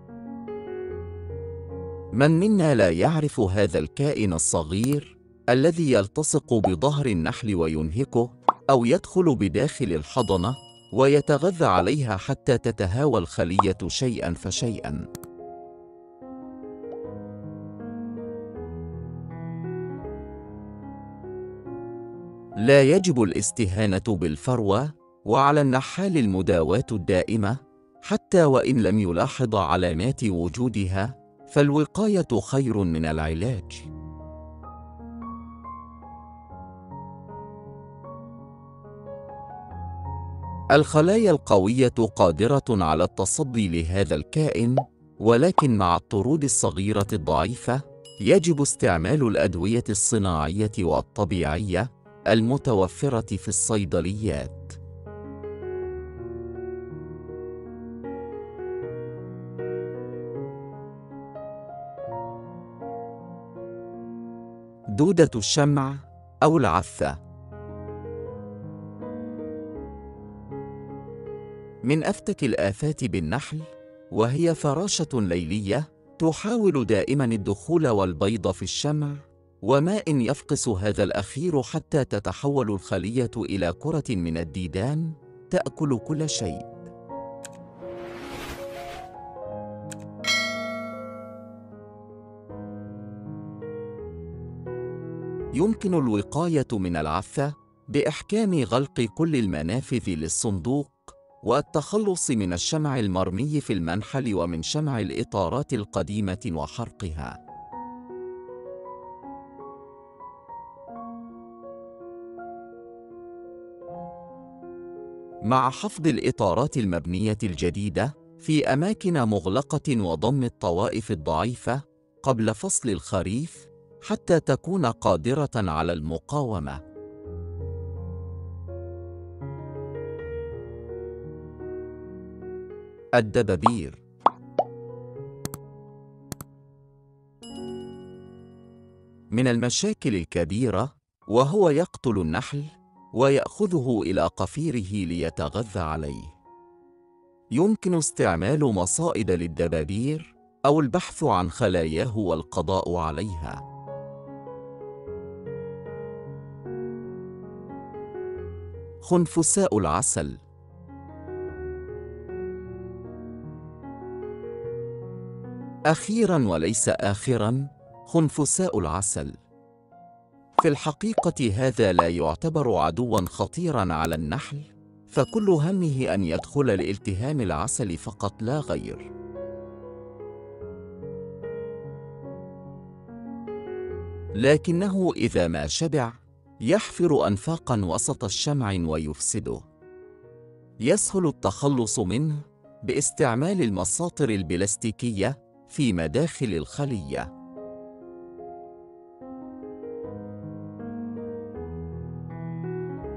من منا لا يعرف هذا الكائن الصغير الذي يلتصق بظهر النحل وينهكه أو يدخل بداخل الحضنة؟ ويتغذى عليها حتى تتهاوى الخلية شيئا فشيئا. لا يجب الاستهانة بالفروة وعلى النحال المداواة الدائمة حتى وإن لم يلاحظ علامات وجودها فالوقاية خير من العلاج. الخلايا القوية قادرة على التصدي لهذا الكائن ولكن مع الطرود الصغيرة الضعيفة يجب استعمال الأدوية الصناعية والطبيعية المتوفرة في الصيدليات. دودة الشمع أو العثه من افتك الآفات بالنحل وهي فراشة ليلية تحاول دائما الدخول والبيض في الشمع وما إن يفقس هذا الأخير حتى تتحول الخلية إلى كرة من الديدان تأكل كل شيء. يمكن الوقاية من العفة بإحكام غلق كل المنافذ للصندوق والتخلص من الشمع المرمي في المنحل ومن شمع الإطارات القديمة وحرقها. مع حفظ الإطارات المبنية الجديدة في أماكن مغلقة وضم الطوائف الضعيفة قبل فصل الخريف حتى تكون قادرة على المقاومة. الدبابير من المشاكل الكبيرة وهو يقتل النحل ويأخذه إلى قفيره ليتغذى عليه. يمكن استعمال مصائد للدبابير أو البحث عن خلاياه والقضاء عليها. خنفساء العسل أخيرا وليس آخرا خنفساء العسل. في الحقيقة هذا لا يعتبر عدوا خطيرا على النحل فكل همه أن يدخل لالتهام العسل فقط لا غير. لكنه إذا ما شبع يحفر أنفاقا وسط الشمع ويفسده. يسهل التخلص منه باستعمال المساطر البلاستيكية في مداخل الخلية.